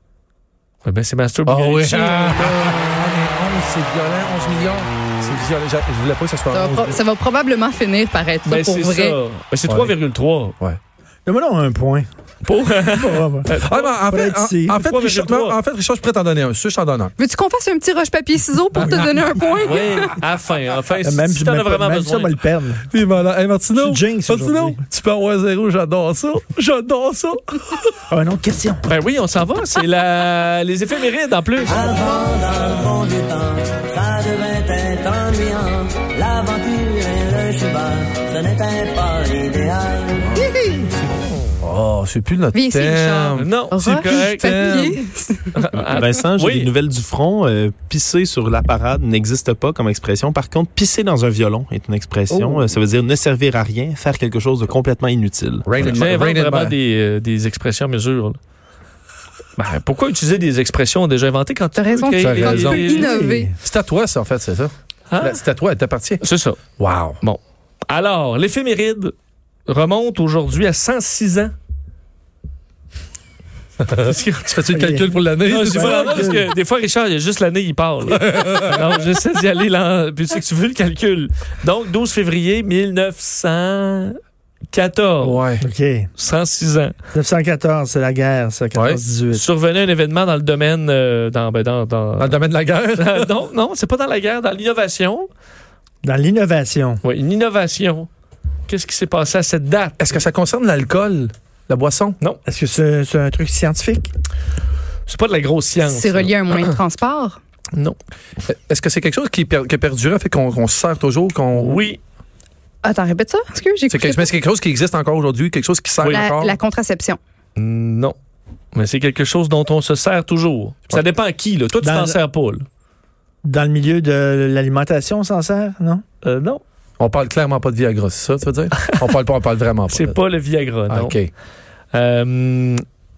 Ouais, ben, c'est Master Ah oui. Bugarici. c'est violent, 11 millions. C'est violent. J'a- Je voulais pas que ce soit Ça va, 11 pro- ça va probablement finir par être ça Ben, pour c'est vrai. ça. Ben, c'est Ouais. 3,3. Donne-moi donc un point. Pour- Pas vrai, pas. Ah, ben, en, Faut être fait, ici. en, en fait, Trois Richard, virgule trois. en fait, Richard, je pourrais t'en donner un. Ça, je t'en donne un. Veux-tu qu'on fasse un petit roche-papier-ciseau pour te donner un point? oui, à la fin. Enfin, si, Même, si si t'en as vraiment même besoin. ça, on va le perdre. T'es malade. Hey, Martino, Je suis jinx Martino, aujourd'hui. tu peux avoir zéro. J'adore ça. J'adore ça. Ah, une autre question. ben oui, on s'en va. C'est la... les éphémérides en plus. Ah, Avant dans le bon du temps, ça devait être ennuyant. L'aventure et le cheval, ce n'était pas l'idéal. Oh, c'est plus notre Viens ici, thème. Richard. Non, c'est correct. Roche-papier. Vincent, j'ai Oui. des nouvelles du front. Euh, pisser sur la parade n'existe pas comme expression. Par contre, pisser dans un violon est une Oh. expression. Euh, ça veut dire ne servir à rien, faire quelque chose de complètement inutile. Rain and- J'invente Rain and vraiment Man. des, euh, des expressions à mesure. là. Ben, pourquoi utiliser des expressions déjà inventées quand tu T'as raison, peux tu créer t'as des- raison. des- Innover. C'est à toi, ça, en fait, c'est ça. Hein? La- C'est à toi, elle t'appartient. C'est ça. Wow. Bon. Alors, l'éphéméride remonte aujourd'hui à 106 ans. tu fais-tu le calcul pour l'année? Non, je dis C'est pas la ça? date, parce que des fois, Richard, il y a juste l'année, il parle. non, j'essaie d'y aller là. Puis tu sais que tu veux le calcul. Donc, 12 février 1914. Ouais. OK. 106 ans. 914, c'est la guerre, ça, 14-18. Survenait un événement dans le domaine. euh, dans, ben, dans, dans- Dans le domaine de la guerre. Euh, non, non, c'est pas dans la guerre, dans l'innovation. Dans l'innovation. Oui, une innovation. Qu'est-ce qui s'est passé à cette date? Est-ce que ça concerne l'alcool, la boisson? Est-ce que c'est c'est un truc scientifique? C'est pas de la grosse science. C'est là. relié à un moyen de transport. Non. Est-ce que c'est quelque chose qui, per- qui perdure, fait qu'on qu'on se sert toujours, qu'on. Oui. Attends, répète ça. Est-ce que j'ai C'est quelque, mais c'est quelque chose qui existe encore aujourd'hui, quelque chose qui sert la, encore. la contraception. Non. Mais c'est quelque chose dont on se sert toujours. Ça dépend à qui, là. Toi, tu Dans t'en le- sers pas, là. Dans le milieu de l'alimentation, on s'en sert, non? Euh, non. On parle clairement pas de Viagra, c'est ça, tu veux dire? on parle pas, on parle vraiment pas. C'est pas le Viagra, Ah, non. OK. Euh,